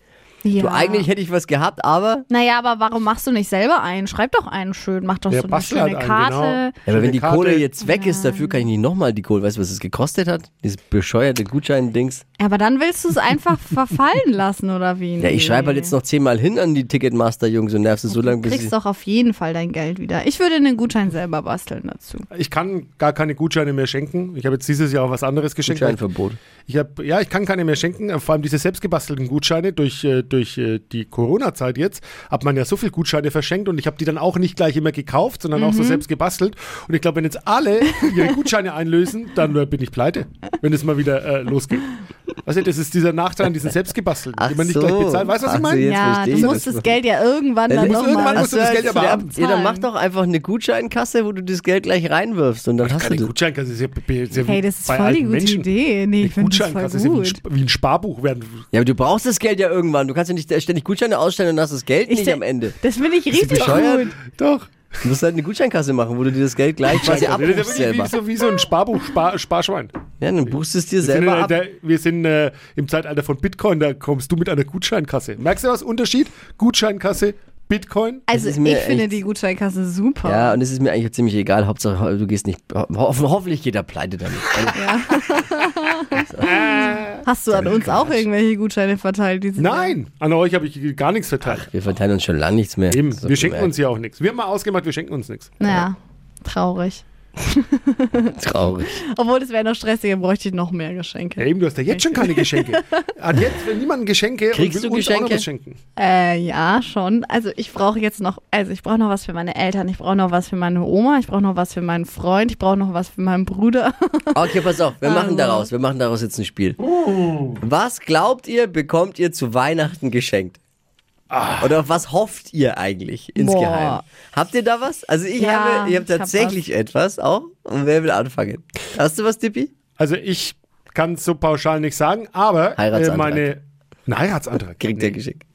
Ja. Du, eigentlich hätte ich was gehabt, aber. Naja, aber warum machst du nicht selber einen? Schreib doch einen schön, mach doch Ja, so eine bastel schöne halt einen, Karte. Ja, aber Schöne wenn die Karte. Kohle jetzt weg ist, dafür kann ich nicht nochmal die Kohle. Weißt du, was es gekostet hat? Dieses bescheuerte Gutschein-Dings. Aber dann willst du es einfach verfallen lassen, oder wie? Ja, ich schreibe halt jetzt noch zehnmal hin an die Ticketmaster-Jungs und nervst es so lange, Du bis kriegst ich. doch auf jeden Fall dein Geld wieder. Ich würde einen Gutschein selber basteln dazu. Ich kann gar keine Gutscheine mehr schenken. Ich habe jetzt dieses Jahr auch was anderes geschenkt. Gutscheinverbot. Ich hab, ja, ich kann keine mehr schenken. Äh, Vor allem diese selbstgebastelten Gutscheine durch, äh, durch äh, die Corona-Zeit jetzt hat man ja so viel Gutscheine verschenkt und ich habe die dann auch nicht gleich immer gekauft, sondern auch so Mhm. selbst gebastelt. Und ich glaube, wenn jetzt alle ihre Gutscheine einlösen, dann äh, bin ich pleite, wenn es mal wieder äh, losgeht. Also das ist dieser Nachteil an diesen selbstgebastelten, Ach den man nicht so. gleich bezahlt. Weißt du, was ich Ach so, meine? Jetzt ja, verstehe du ich musst das. das Geld ja irgendwann Ja, dann du musst nochmal. irgendwann musst du das Geld aber ab- ja, dann zahlen. mach doch einfach eine Gutscheinkasse, wo du das Geld gleich reinwirfst und dann hast du Keine das. Gutscheinkasse ist ja, ist ja Also Hey, das ist bei voll die alten gute Menschen. Idee. Nee, Die ich finde das Gutscheinkasse ist ja voll wie ein, gut. Sp- wie ein Sparbuch werden. Ja, aber du brauchst das Geld ja irgendwann. Du kannst ja nicht ständig Gutscheine ausstellen und hast das Geld nicht se- am Ende. Das finde ich richtig bescheuert? gut. Doch. Du musst halt eine Gutscheinkasse machen, wo du dir das Geld gleich quasi Das ist ja abbuchst wirklich wie selber. so, wie so ein Sparbuch, Spar, Sparschwein. Ja, dann buchst du es dir Wir sind, in selber einer- ab. der, wir sind äh, im Zeitalter von Bitcoin, da kommst du mit einer Gutscheinkasse. Merkst du was? Unterschied? Gutscheinkasse, Bitcoin. Also Das ist ich mir finde echt- die Gutscheinkasse super. Ja, und es ist mir eigentlich ziemlich egal. Hauptsache, ho- du gehst nicht. Ho ho hoffentlich geht er pleite damit. Hast du an uns auch irgendwelche Gutscheine verteilt? Dieses Nein, an euch habe ich gar nichts verteilt. Wir verteilen uns schon lange nichts mehr. Eben, Das ist wir doch schenken gemerkt. uns ja auch nichts. Wir haben mal ausgemacht, wir schenken uns nichts. Jahr? Naja, traurig. Traurig. Obwohl, es wäre noch stressiger, bräuchte ich noch mehr Geschenke. Ja, eben, du hast ja jetzt schon keine Geschenke. Hat jetzt will niemand Geschenke Kriegst und will du uns auch noch Geschenke? was schenken. Äh, ja, schon. Also ich brauche jetzt noch, also ich brauche noch was für meine Eltern, ich brauche noch was für meine Oma, ich brauche noch was für meinen Freund, ich brauche noch was für meinen Bruder. Okay, pass auf, wir machen daraus, wir machen daraus jetzt ein Spiel. Uh. Was glaubt ihr, bekommt ihr zu Weihnachten geschenkt? Ah. Oder auf was hofft ihr eigentlich insgeheim? Boah. Habt ihr da was? Also ich Ja, habe, ich habe ich hab tatsächlich etwas auch. Und wer will anfangen? Hast du was, Tippi? Also ich kann es so pauschal nicht sagen, aber äh, Heiratsantrag. meine... Ein Heiratsantrag. Kriegt ihr geschenkt.